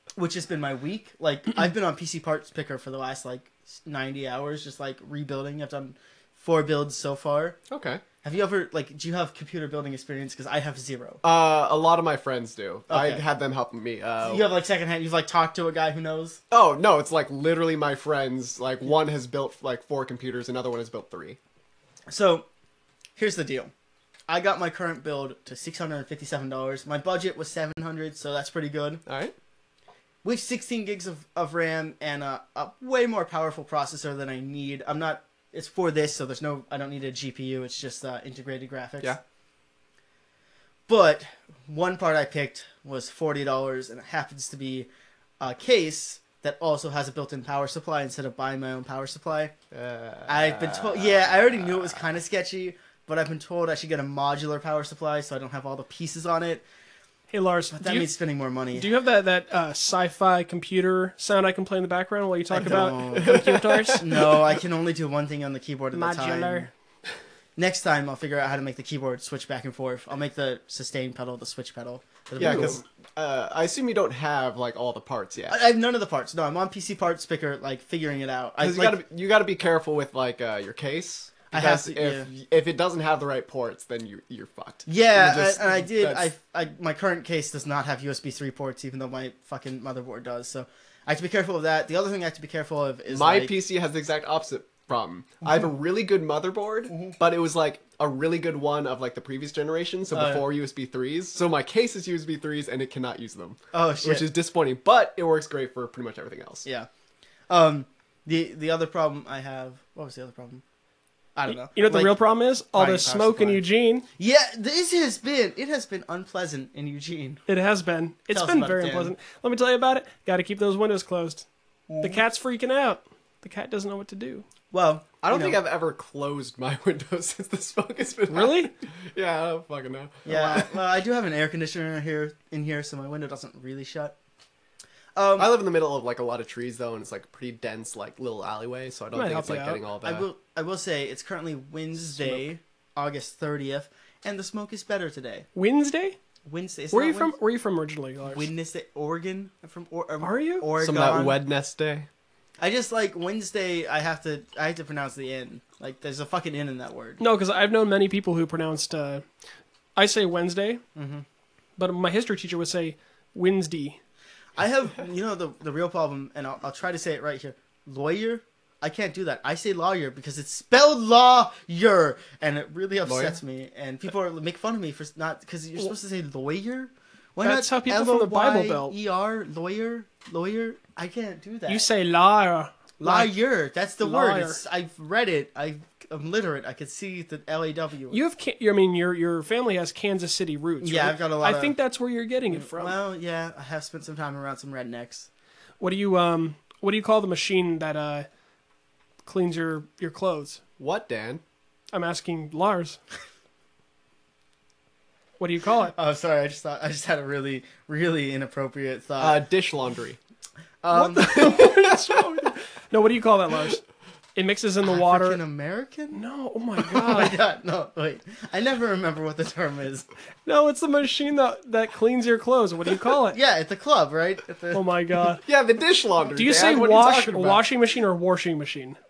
which has been my week. Like I've been on PC Parts Picker for the last like 90 hours, just like rebuilding. I've done four builds so far. okay. Have you ever like? Do you have computer building experience? Because I have zero. Uh, a lot of my friends do. I Okay. had them helping me. Uh, You have like secondhand. You've like talked to a guy who knows. Oh no, it's like literally my friends. Like one has built like four computers, another one has built three. So, here's the deal. I got my current build to six hundred and fifty-seven dollars. My budget was seven hundred, so that's pretty good. All right. with 16 gigs of, of RAM and a, a way more powerful processor than I need. I'm not. It's for this, so there's no. I don't need a GPU. It's just uh, integrated graphics. Yeah. But one part I picked was forty dollars, and it happens to be a case that also has a built-in power supply instead of buying my own power supply. I've been told. Yeah, I already knew it was kind of sketchy, but I've been told I should get a modular power supply so I don't have all the pieces on it. Hey Lars, That do, you, means spending more money. do you have that that uh, sci-fi computer sound I can play in the background while you talk about don't. computers? no, I can only do one thing on the keyboard at a time. Modular. Next time, I'll figure out how to make the keyboard switch back and forth. I'll make the sustain pedal the switch pedal. That'll be Yeah, cool. because uh, I assume you don't have like all the parts yet. I I have none of the parts. No, I'm on PC Parts Picker, like figuring it out. I, Because you like- gotta be- you gotta be careful with like uh, your case. I have because to- if if it doesn't have the right ports, then you you're fucked. Yeah, You just- and I did. I, that's- I my current case does not have USB three ports, even though my fucking motherboard does. So I have to be careful of that. The other thing I have to be careful of is my like, Mm-hmm. PC has the exact opposite problem. I have a really good motherboard, but it was like a really good one of like the previous generation, so Oh, yeah. before USB threes. So my case is USB threes, and it cannot use them, Oh shit! which is disappointing. But it works great for pretty much everything else. yeah. Um, the the other problem I have. What was the other problem? I don't know. You know what the Like- real problem is? All buying this power smoke in supply. Eugene. Yeah, this has been. It has been unpleasant in Eugene. It has been. It's Tell us been about very it, Dan. unpleasant. Let me tell you about it. Got to keep those windows closed. The Mm. cat's freaking out. The cat doesn't know what to do. Well, I you don't know, think I've ever closed my windows since the smoke has been. Really? yeah, I don't fucking know. Yeah. well, I do have an air conditioner here in here, so my window doesn't really shut. I live in the middle of like a lot of trees though, and it's like a pretty dense like little alleyway, so I don't Might think help it's like you out. getting all that. I will. I will say it's currently Wednesday, August thirtieth, and the smoke is better today. Wednesday? Wednesday. It's Where are not you from? Wednesday. Where are you from originally, Lars? Wednesday, Oregon. I'm from or- um, Are you? Oregon? Some of that Wednesday. I just like Wednesday. I have to. I have to pronounce the N. Like there's a fucking N in that word. No, because I've known many people who pronounced. Uh, I say Wednesday, Mm-hmm. but my history teacher would say Wednesday. I have. You know the the real problem, and I'll, I'll try to say it right here. Lawyer. I can't do that. I say lawyer because it's spelled lawyer, and it really upsets me. And people are, make fun of me for not because you're supposed to say lawyer. Why That's not how people from the Bible Belt- L-O-Y-E-R, E lawyer, lawyer. I can't do that. You say liar. Liar. That's the Liar. word. It's, I've read it. I, I'm literate. I could see the L A W. You have. Can- I mean, your your family has Kansas City roots. Yeah, right? I've got a lot I of- think that's where you're getting it from. Well, yeah, I have spent some time around some rednecks. What do you um? What do you call the machine that uh cleans your your clothes? What, Dan? I'm asking Lars. what do you call it? Oh, sorry. I just thought I just had a really, really inappropriate Uh, thought. Um, dish laundry. Uh, No, what do you call that, Lars? It mixes in the African water. American? No, oh my Oh god. my god, no, wait. I never remember what the term is. No, it's the machine that that cleans your clothes. What do you call it? Yeah, at the club, right? At the, Oh my god. Yeah, the dish laundry. Do you Dan, say what Are you wash talking about? washing machine or washing machine?